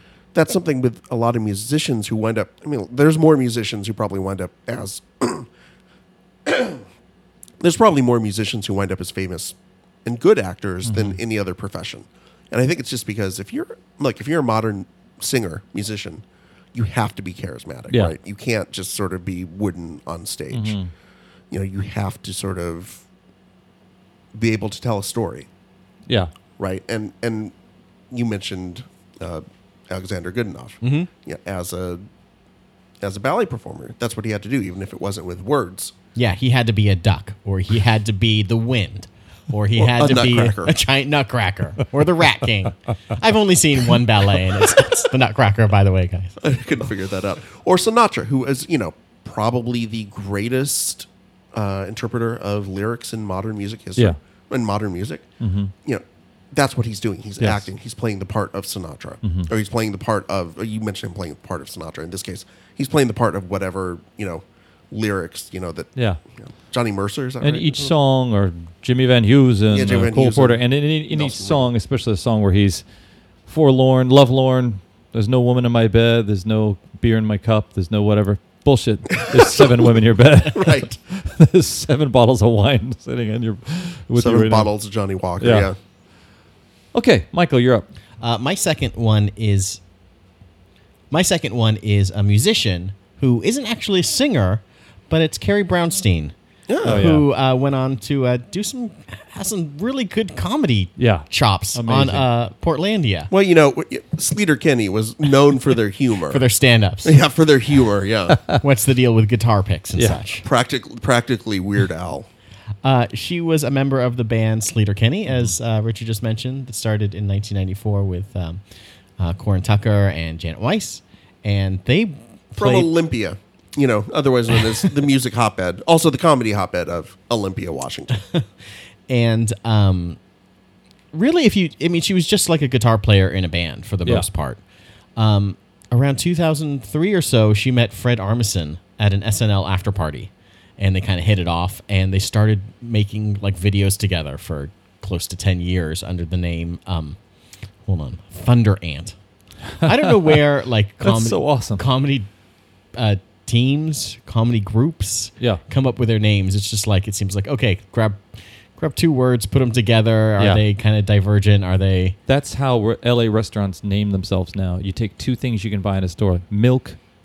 that's something with a lot of musicians who wind up. I mean, there's more musicians who probably wind up as. there's probably more musicians who wind up as famous and good actors than Mm-hmm. any other profession. And I think it's just because if you're like if you're a modern singer musician, you have to be charismatic, Yeah. Mm-hmm. right? You can't just sort of be wooden on stage. You know, you have to sort of be able to tell a story yeah. right? And and you mentioned uh, Alexander Goodenough, yeah, as a as a ballet performer. That's what he had to do, even if it wasn't with words. Yeah, he had to be a duck, or he had to be the wind, or he Or had a to be nutcracker. a giant nutcracker, or the Rat King. I've only seen one ballet, and it's, it's the Nutcracker. By the way, guys. I couldn't figure that out. Or Sinatra, who is you know probably the greatest uh, interpreter of lyrics in modern music history. Yeah. In modern music, you know. That's what he's doing. He's Yes. acting. He's playing the part of Sinatra, or he's playing the part of. or You mentioned him playing the part of Sinatra. In this case, he's playing the part of whatever you know, lyrics you know that Yeah. you know, Johnny Mercer is that And right? each song, or Jimmy Van Heusen, Yeah, Jimmy or Van Cole Heusen, Porter, and in, in, in each Nelson song, especially the song where he's forlorn, lovelorn, there's no woman in my bed, there's no beer in my cup, there's no whatever. Bullshit. There's seven women in your bed. right there's seven bottles of wine sitting in your with you seven right now. bottles of Johnny Walker. Yeah. Yeah. Okay, Michael, you're up. Uh, my second one is my second one is a musician who isn't actually a singer, but it's Carrie Brownstein, Oh, yeah. who uh, went on to uh, do some has some really good comedy Yeah. chops on Amazing. uh, Portlandia Well, you know, Sleater Kinney was known for their humor. for their stand-ups. yeah, for their humor. Yeah, What's the deal with guitar picks and Yeah. such? practically practically Weird Al. Uh, she was a member of the band Sleater-Kinney, as uh, Richard just mentioned, that started in 1994 with um, uh, Corin Tucker and Janet Weiss, and they from played- Olympia. You know, otherwise known as the music hotbed, also the comedy hotbed of Olympia, Washington. and um, really, if you, I mean, she was just like a guitar player in a band for the Yeah. most part. Um, around 2003 or so, she met Fred Armisen at an SNL after party, and they kind of hit it off and they started making like videos together for close to 10 years under the name um hold on thunder ant i don't know where like That's comedy, so awesome. comedy uh teams comedy groups Yeah. come up with their names it's just like it seems like okay grab grab two words put them together are Yeah. they kind of divergent are they That's how re- LA restaurants name themselves now. You take two things you can buy in a store: milk,